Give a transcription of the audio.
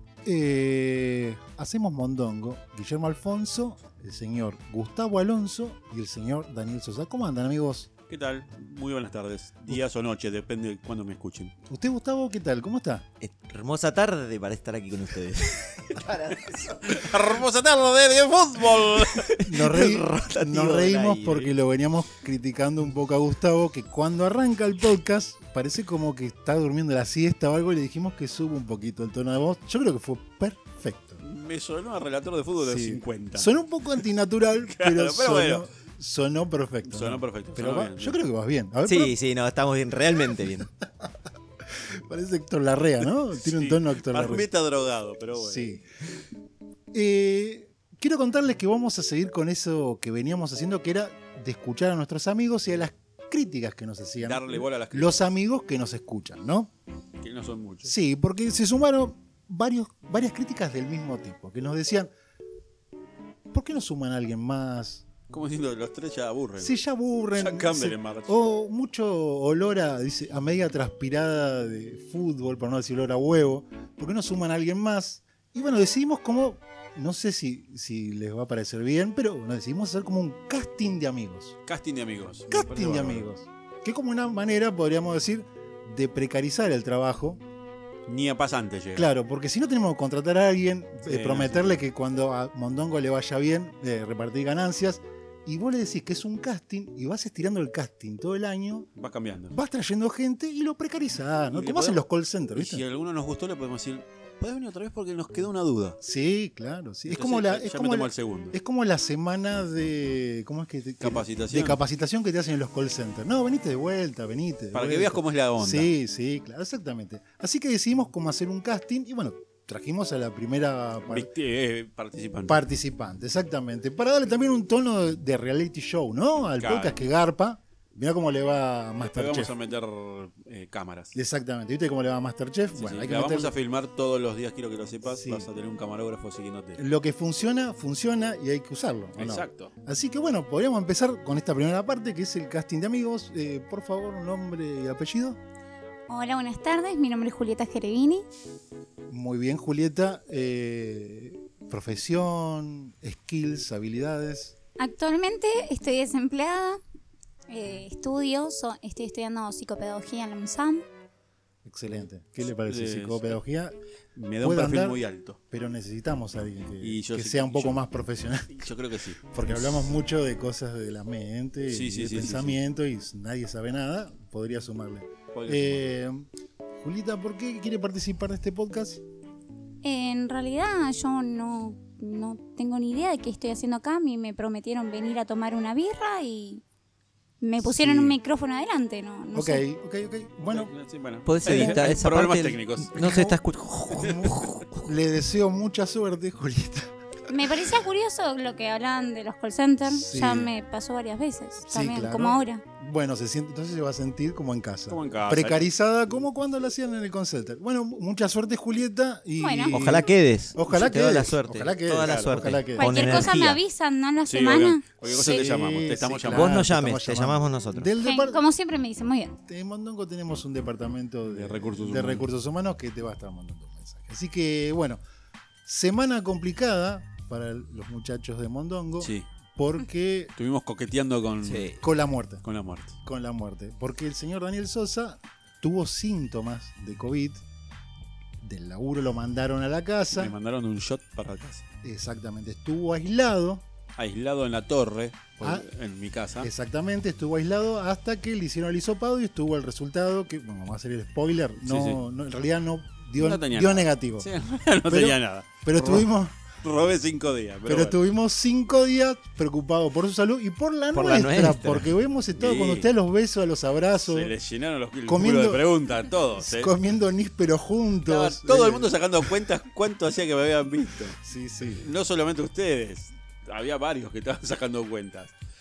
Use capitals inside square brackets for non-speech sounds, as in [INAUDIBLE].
Eh, hacemos Mondongo, Guillermo Alfonso, el señor Gustavo Alonso y el señor Daniel Sosa. ¿Cómo andan, amigos? ¿Qué tal? Muy buenas tardes. Días o noches, depende de cuándo me escuchen. ¿Usted, Gustavo, qué tal? ¿Cómo está? Hermosa tarde para estar aquí [LAUGHS] con ustedes. ¡Hermosa tarde de fútbol! [LAUGHS] Nos, reí- Rotativo nos del reímos aire. porque lo veníamos criticando un poco a Gustavo, que cuando arranca el podcast parece como que está durmiendo la siesta o algo y le dijimos que suba un poquito el tono de voz. Yo creo que fue perfecto. Me sonó a relator de fútbol Sí. de 50. Sonó un poco [LAUGHS] antinatural, pero, pero sonó, bueno. sonó perfecto. Sonó ¿no? perfecto, Pero sonó va- bien, yo bien. creo que vas bien. A ver, Sí, sí, no, estamos bien, realmente bien. pero parece Héctor Larrea, [LAUGHS] ¿no? Tiene un Sí. tono Héctor Para mí Larrea. está drogado, pero bueno. Sí. Eh, quiero contarles que vamos a seguir con eso que veníamos haciendo, que era de escuchar a nuestros amigos y a las críticas que nos hacían. Darle bola a las críticas, los amigos que nos escuchan, ¿no? que no son muchos. Sí, porque se sumaron varios, varias críticas del mismo tipo, que nos decían, ¿por qué no suman a alguien más? Como diciendo, los tres ya aburren. Si ya aburren. Oh. Ya cámbiale, se- March. o mucho olor a, dice, a media transpirada de fútbol, por no decir olor a huevo, porque no suman a alguien más. Y bueno, decidimos como, no sé si, si les va a parecer bien, pero bueno, decidimos hacer como un casting de amigos. Casting de amigos. Me parece Casting de bárbaro. amigos. Que como una manera, podríamos decir, de precarizar el trabajo. Ni a pasante llega. Claro, porque si no tenemos que contratar a alguien, Sí, eh, no, prometerle sí. que cuando a Mondongo le vaya bien, eh, repartir ganancias. Y vos le decís que es un casting y vas estirando el casting todo el año Va cambiando. vas trayendo gente y lo precarizás, ¿no? Y le Como hacen podemos- los call centers, Y si ¿viste? a alguno nos gustó, le podemos decir, ¿podés venir otra vez? Porque nos quedó una duda. Sí, claro, sí. Es Entonces, como la, ya es como metemos la, al segundo. es como la semana de ¿cómo es que te- que- Capacitación. de capacitación que te hacen en los call centers. No, venite de vuelta, venite. de Para que vuelta. veas cómo es la onda. Sí, sí, claro, exactamente. Así que decidimos cómo hacer un casting y bueno, trajimos a la primera par- Vic- eh, participante. participante, exactamente, para darle también un tono de reality show, ¿no? Al Claro. podcast que garpa. Mirá cómo le va a Después vamos Masterchef. a meter eh, cámaras. Exactamente, ¿viste cómo le va a Masterchef? Sí, sí, hay que la vamos meterle- a filmar todos los días, quiero que lo sepas. Sí. Vas a tener un camarógrafo siguiéndote. Lo que funciona, funciona y hay que usarlo. ¿o no? Exacto. Así que bueno, podríamos empezar con esta primera parte que es el casting de amigos. Eh, por favor, nombre y apellido. Hola, buenas tardes. Mi nombre es Julieta Gervini. Muy bien, Julieta. Eh, profesión, skills, habilidades. Actualmente estoy desempleada. eh, estudio, so- estoy estudiando psicopedagogía en la UNSAM. Excelente. ¿Qué le parece? Eh, Psicopedagogía. Me da un Puede perfil andar. muy alto. Pero necesitamos a alguien que, Y yo que sí- sea un poco yo- más profesional. Yo creo que sí. Porque hablamos mucho de cosas de la mente Sí, y sí, de sí, sí, sí. pensamiento y nadie sabe nada. Podría sumarle. Podría Eh, Julita, ¿por qué quiere participar de este podcast? En realidad yo no, no tengo ni idea de qué estoy haciendo acá. A mí me prometieron venir a tomar una birra y me pusieron Sí. un micrófono adelante. No, no Ok, sé. ok, ok. sumar. Bueno, [LAUGHS] Sí, bueno. ¿Podés Eh, evitar hay esa problemas parte? técnicos. No se está escuchando. le deseo mucha suerte, Julieta. Me parecía curioso lo que hablaban de los call centers. Sí. Ya me pasó varias veces. Sí, También, claro. como ahora. Bueno, se siente, entonces se va a sentir como en casa. Como en casa. Precarizada como cuando la hacían en el concert. Bueno, mu- mucha suerte, Julieta. Y Bueno. [LAUGHS] Ojalá quedes. Ojalá Te doy la quedes, suerte. ojalá quedes, toda la claro, suerte. ojalá quedes. Con Cualquier cosa me energía. avisan, ¿no? En la Sí, semana. obvio. Cualquier cosa te Sí, llamamos. Te estamos sí, llamando. Vos Claro, no te llames, estamos te llamando. llamamos nosotros. Del Gen- depart- Como siempre me dicen, muy bien. En Mondongo tenemos un departamento de, De recursos de humanos. recursos humanos que te va a estar mandando mensajes. Así que, bueno, semana complicada para el- los muchachos de Mondongo Sí. Eh. porque Estuvimos coqueteando con, Sí. con la muerte. con la muerte. con la muerte. Porque el señor Daniel Sosa tuvo síntomas de COVID. Del laburo lo mandaron a la Me casa. mandaron un shot para casa. Exactamente. Estuvo aislado. Aislado en la torre, por- Ah. en mi casa. Exactamente. Estuvo aislado hasta que le hicieron el hisopado y estuvo el resultado. Que, bueno, va a ser el spoiler. No, sí. no, en realidad no dio, No tenía dio nada. negativo. [LAUGHS] Sí, no tenía nada. Pero Ro- estuvimos, Robé cinco días. Pero, pero bueno. estuvimos cinco días preocupados por su salud y por la, Por la nuestra, nuestra. Porque vemos estado Sí. cuando usted a los besos, a los abrazos, Se les llenaron los el Comiendo- culo de preguntas [LAUGHS] a todos. eh. comiendo nísperos Estaba juntos. todo el Eh, mundo sacando cuentas cuánto hacía que me habían visto. Sí, sí. No solamente ustedes, había varios que estaban sacando cuentas.